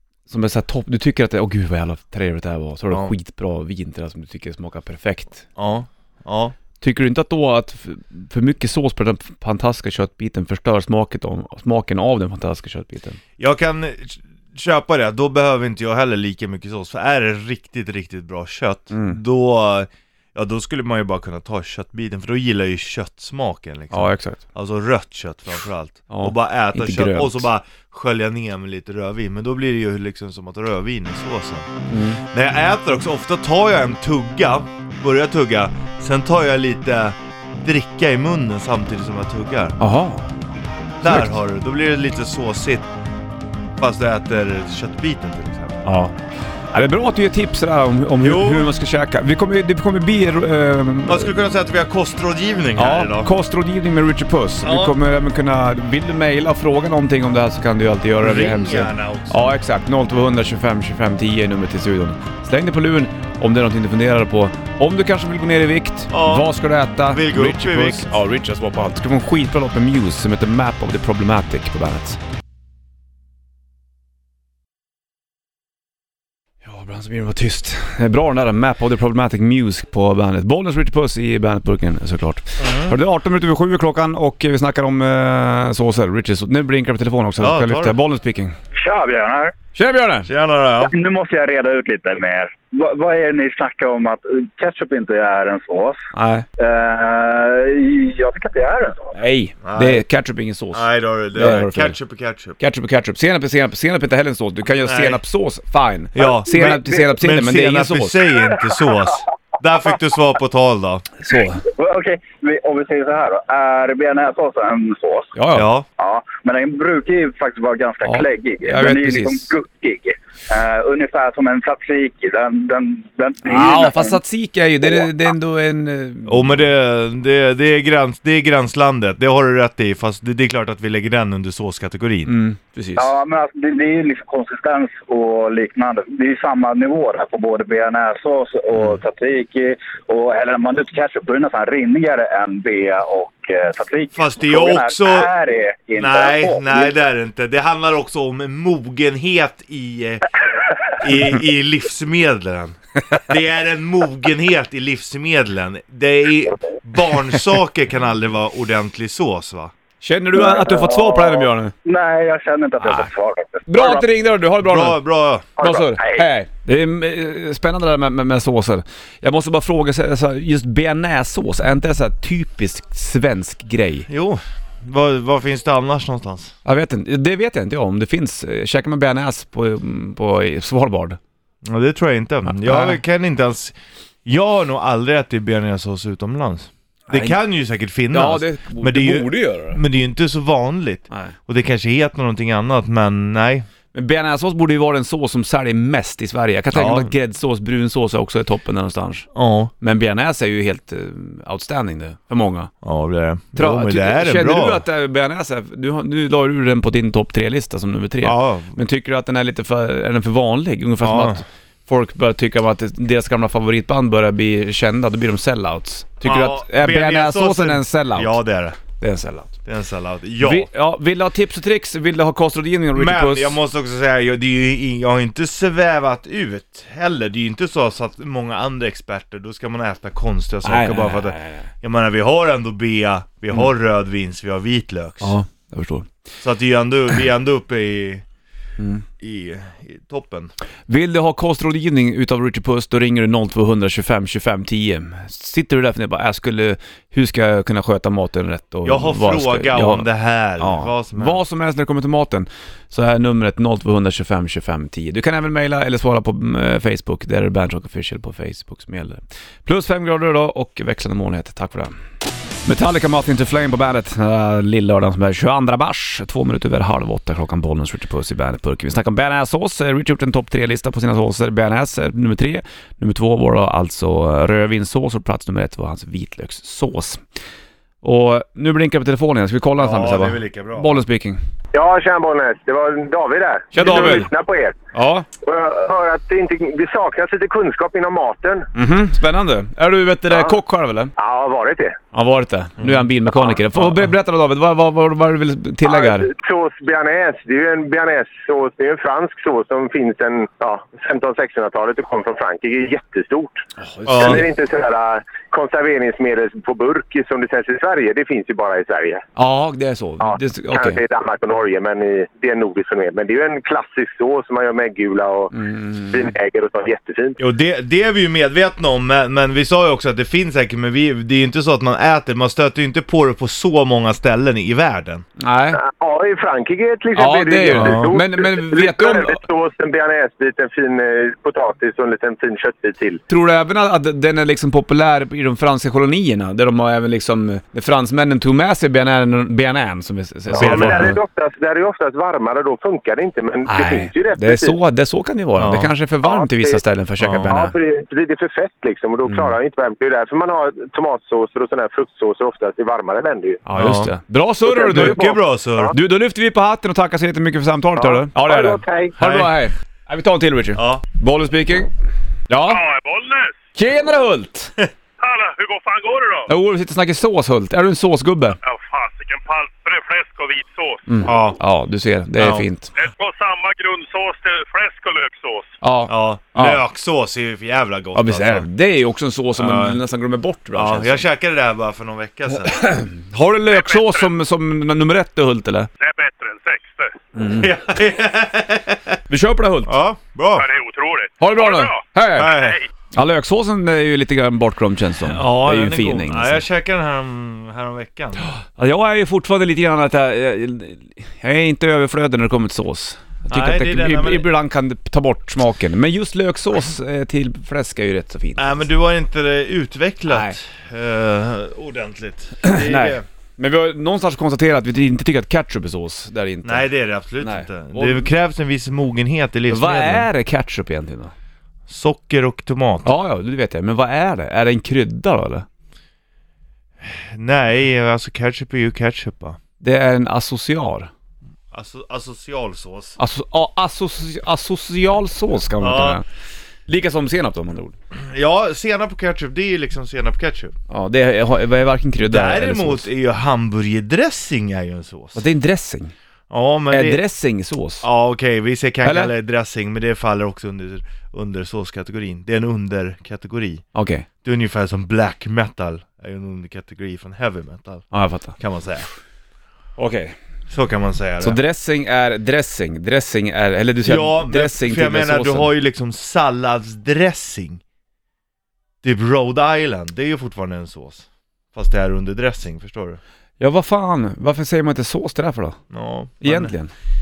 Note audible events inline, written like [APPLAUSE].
som är såhär topp, du tycker att det, åh gud vad jävla trevligt det här var, så har du Ja. skitbra vin till det som du tycker smakar perfekt. ja, ja Tycker du inte att då att f- för mycket sås på den fantastiska köttbiten förstör smaket om, smaken av den fantastiska köttbiten? Jag kan eh, köpa det, då behöver inte jag heller lika mycket sås För är det riktigt, riktigt bra kött Mm. Då, ja då skulle man ju bara kunna ta köttbiten För då gillar jag ju köttsmaken liksom Ja, exakt. Alltså rött kött framförallt Ja, Och bara äta inte kött grönt. och så bara skölja ner med lite rödvin Men då blir det ju liksom som att rödvin i såsen Mm. När jag äter också, ofta tar jag en tugga, börjar tugga, sen tar jag lite dricka i munnen samtidigt som jag tuggar. Aha. Där Snyggt. har du, då blir det lite såsigt. Fast du äter köttbiten till exempel. Ja. ja. Det är bra att du ger tips där om, om Jo. hur, hur man ska käka. Vi kommer, ju- det kommer bli... ehm, Man skulle kunna säga att vi har kostrådgivning här Ja, idag. kostrådgivning med Richard Puss. Du Ja. kommer även kunna, vill du mejla och fråga någonting om det här så kan du ju alltid göra det via Ring hemsidan. gärna också. Ja, exakt. 0200 25 25 10 är numret till studion. Släng dig på luren om det är någonting du funderar på. Om du kanske vill gå ner i vikt, Ja. vad ska du äta? Vill gå upp i Puss. vikt. Ja, Richard svar på allt. Du ska få en skitbra låt med Muse som heter Map of the Problematic på bandet. Ja, ibland så blir det bara tyst. Det är bra den där Map of the Problematic Muse på bandet. Bollens Richard Puss i bandetburken såklart. Mm. Hörru, det är 18 minuter över 7 klockan och eh, vi snackar om eh, såser. Richard, så nu blinkar det på telefonen också. Ja, jag ska ta lyfta. det. Bollen speaking. Tja Björn här. Tjena Björne! Tjena då. ja. Nu måste jag reda ut lite med er. Va, vad är det ni snackar om att eh, ketchup inte är en sås? Nej. Eh, jag tycker att det är en sås. Nej, Nej. det är ketchup ingen sås. Nej då, det, Där det har du är fel. ketchup och ketchup. Ketchup är ketchup. Senap är senap. Senap är inte heller en sås. Du kan göra Nej. senapssås, fine. Ja, senap till senap, senap, men, det är ingen senap i sås. sig är inte sås. Där fick du svar på tal då. Så. Ja, Okej, vi- om vi säger så här då. Är bearnaisesås en sås? ja. Ja. Ja, men den brukar ju faktiskt vara ganska Ja, kläggig. jag den vet är ju precis. liksom guckig. Eh, ungefär som en tzatziki. Den, den, den är ju Ja, nästan- fast tzatziki är ju, det är, det är ändå en... eh, Jo men det, det, det, är gräns, det är gränslandet, det har du rätt i. Fast det, det är klart att vi lägger den under såskategorin. Mm, precis. Ja, men alltså, det, det är ju liksom konsistens och liknande. Det är ju samma nivå där på både bearnaisesås Mm. och tzatziki. Och, eller när man ut ketchup, då är det nästan rinnigare än bea och eh, tzatziki. Fast det är Frågan också- Är det inte en Nej, sås? nej det är det inte. Det handlar också om mogenhet i, eh, i, i livsmedlen. Det är en mogenhet i livsmedlen. Det är, barnsaker kan aldrig vara ordentlig sås va? Känner du att du har fått svar på det här Björne? Nej, jag känner inte att jag Nej. fått svar faktiskt. Bra att du ringde då, du. Ha det bra, nu. Bra, bra. Bra bra. surr. Hej. Hej. Det är eh, spännande det där med, med, med såser. Jag måste bara fråga, så här, så här, just bearnaisesås, är inte det så här typisk svensk grej? Jo, vad, vad finns det annars någonstans? Jag vet inte, det vet jag inte jag om det finns. Eh, Käkar man bearnaise på, mm, på i Svalbard? Ja, det tror jag inte. Nej. Jag kan inte ens... Jag har nog aldrig ätit bearnaisesås utomlands. Det Nej. kan ju säkert finnas. Ja, det, Men det är ju- borde göra det. Men det är ju inte så vanligt. Nej. Och det kanske heter någonting annat, men nej. Men bearnaisesås borde ju vara den sås som säljer mest i Sverige. Jag kan tänka Ja. mig att gräddsås, brunsås är också i toppen där någonstans. Ja, Men bearnaise är ju helt eh, outstanding det, för många. ja det är det. Tra- jo, men ty- det är en känner bra. du att eh, bearnaise, är- du, har- nu la du den på din topp tre-lista som nummer tre. Ja, Men tycker du att den är lite för, är den för vanlig? Ungefär som Ja. att folk börjar tycka om att deras gamla favoritband börjar bli kända, då blir de sellouts. Tycker du Ja, att är bearnaisesåsen är en sellout? ja det är det. Det är en sellout. Det är en sellout. Ja. Vi, ja, vill du ha tips och tricks? Vill du ha kostrådgivning och Richard Men Puss? jag måste också säga, jag, det är ju, ing- jag har inte svävat ut heller. Det är ju inte så så att många andra experter, då ska man äta konstiga saker nej, nej, bara för att... nej, nej, nej. Jag menar, vi har ändå bea, vi har rödvins, vi har vitlöks. Ja, jag förstår. Så att det är ju ändå, vi är ändå uppe i, Mm. i, i toppen. Vill du ha kostrådgivning utav Richard Puss, då ringer du 0200 25 25 10. Sitter du där och funderar bara, jag skulle, hur ska jag kunna sköta maten rätt? Och Jag har vad ska- fråga jag- om det här, Ja. vad som helst. Vad som helst när det kommer till maten. Så är numret 0225 25 10. Du kan även mejla eller svara på mm, Facebook. Där är det Bandrock Official på Facebook som gäller. Plus 5 grader idag och växlande molnighet. Tack för det. Metallica Moth Into Flame på bandet den här lillördagen som är 22 mars. Två minuter över halv åtta klockan. Bollnäs, Richard Puss i bandet-burken. Vi snackar om bearnaisesås. Eh, Richard har gjort en topp tre-lista på sina såser. Bearnaise är nummer tre. Nummer två var då alltså eh, rödvinssås och plats nummer ett var hans vitlökssås. Och nu blinkar det på telefonen igen. Ska vi kolla den snabbt Ja, det Sebbe? är väl lika bra. Bollen speaking. Ja, tjena Bollnäs. Det var David där. Tja, Jag sitter och David. lyssnar på er. Ja. Och jag hör att det, inte, det saknas lite kunskap inom maten. Mhm, spännande. Är du vet du, det, kock själv eller? Ja, har varit det. Ja, varit det. Nu är han bilmekaniker. Får ber- berätta då David, vad, vad, vad, vad du vill tillägga här? Sås bearnaise. Det är ju en bearnaisesås. Det är ju en fransk sås som finns sedan ja, 1500-1600-talet och kom från Frankrike. Jättestort. Ja. Sen är det inte sådär äh, konserveringsmedel på burk som det säljs i Sverige. Det finns ju bara i Sverige. Ja, det är så. Ja, Det, är- okej. Kanske i Danmark och Norge, men i, det är en nordisk fenomen. Men det är ju en klassisk sås som man gör med äggula och Mm. vinäger och sånt. Jättefint. Jo, det, det är vi ju medvetna om, men, men vi sa ju också att det finns säkert, men vi, det är ju inte så att man äter, man stöter ju inte på det på så många ställen i världen. Nej. Ja, i Frankrike till exempel Ja, det är ju det. jättestort. Men- men vet du om- Lite sås, en bearnaisebit, en fin eh, potatis och en liten fin köttbit till. Tror du även att att den är liksom populär i de franska kolonierna? Där de har även liksom, där fransmännen tog med sig BNN, BNN som vi säger. Ja, men där är, det oftast, där är det oftast varmare, då funkar det inte. Men det Nej, finns ju det. det är så, det är så kan det vara. Ja. Det kanske är för varmt i vissa ställen för att käka Ja. bearnaise. Ja, för det, för det är för fett liksom och då Mm. klarar han ju inte värmen. Det är därför man har tomatsåser och sådana här fruktsåser oftast i varmare länder ju. Ja, just det. Bra surr Det är du! bra. Mycket bra sir. Du, då lyfter vi på hatten och tackar så jättemycket för samtalet Ja. hörru. Ja, det Ha är det det. gott, hej. Ha det bra, hej. Nej, vi tar en till Richard. Ja. Bollen speaking. Ja. Ja, Bollnäs! Tjenare [LAUGHS] Hult! Hallå, hur går fan går det då? Jo, vi sitter och snackar sås Hult. Är du en såsgubbe? Ja, fasiken paltbröd, fläsk och vitsås. Ja. Ja, du ser. Det är Ja. fint. Ett och samma grundsås till fläsk och löksås. Ja. ja. Ja. Ja. Löksås är ju för jävla gott alltså. visst är det. Det är ju också en sås som man nästan glömmer bort ibland, Ja, känns jag käkade det här bara för någon [LAUGHS] vecka sedan. det. Har du löksås som, som nummer ett då, Hult eller? Det är bättre än sex det. Mm. Vi kör på det Hult. ja, bra. Men det är otroligt. Ha det bra nu. Hej! hej. Nej. Hej! Ja, löksåsen är ju lite grann bortglömd känns det som. Ja, det är ju den en fining. god. liksom. Ja, jag käkade den här, om- här om veckan. Ja, jag är ju fortfarande lite grann att jag, jag, jag är inte överflödig när det kommer till sås. Jag tycker Nej, det är att det, det, ib- men- ibland kan det ta bort smaken. Men just löksås eh, till fläsk är ju rätt så fint. Nej, men du har inte det utvecklat eh, ordentligt. Det är Nej. det. Men vi har någonstans konstaterat att vi inte tycker att ketchup är sås. Det är det inte. Nej, det är det absolut Nej. inte. Och- Det krävs en viss mogenhet i Vad livsmedlen. är det ketchup egentligen då? Socker och tomat. Ja, ja, det vet jag. Men vad är det? Är det en krydda då eller? Nej, alltså ketchup är ju ketchup va? Det är en associar. Alltså, asocial sås. Asso- a- associ- Asocial sås kan man Ja. kalla det. Lika som senap då om man ord. Ja, senap på ketchup, det är ju liksom senap ketchup. Ja, det är, det är varken krydda eller Däremot sås. är ju hamburgerdressing är ju en sås. Ja, Det är en dressing. Ja, men Är det... dressing sås? Ja, okej, vi ser kanske Eller? eller dressing, men det faller också under, under såskategorin. Det är en underkategori. Okej. Det är ungefär som black metal, är ju en underkategori från heavy metal, Ja, jag fattar. kan man säga. Okej. Så kan man säga Så det. dressing är dressing, dressing är, eller du säger Ja, men, för dressing jag till menar, du såsen. har ju liksom salladsdressing. Typ Rhode Island, det är ju fortfarande en sås. Fast det är under dressing, förstår du? Ja, vad fan, varför säger man inte sås till det här för då? Ja, men- Egentligen.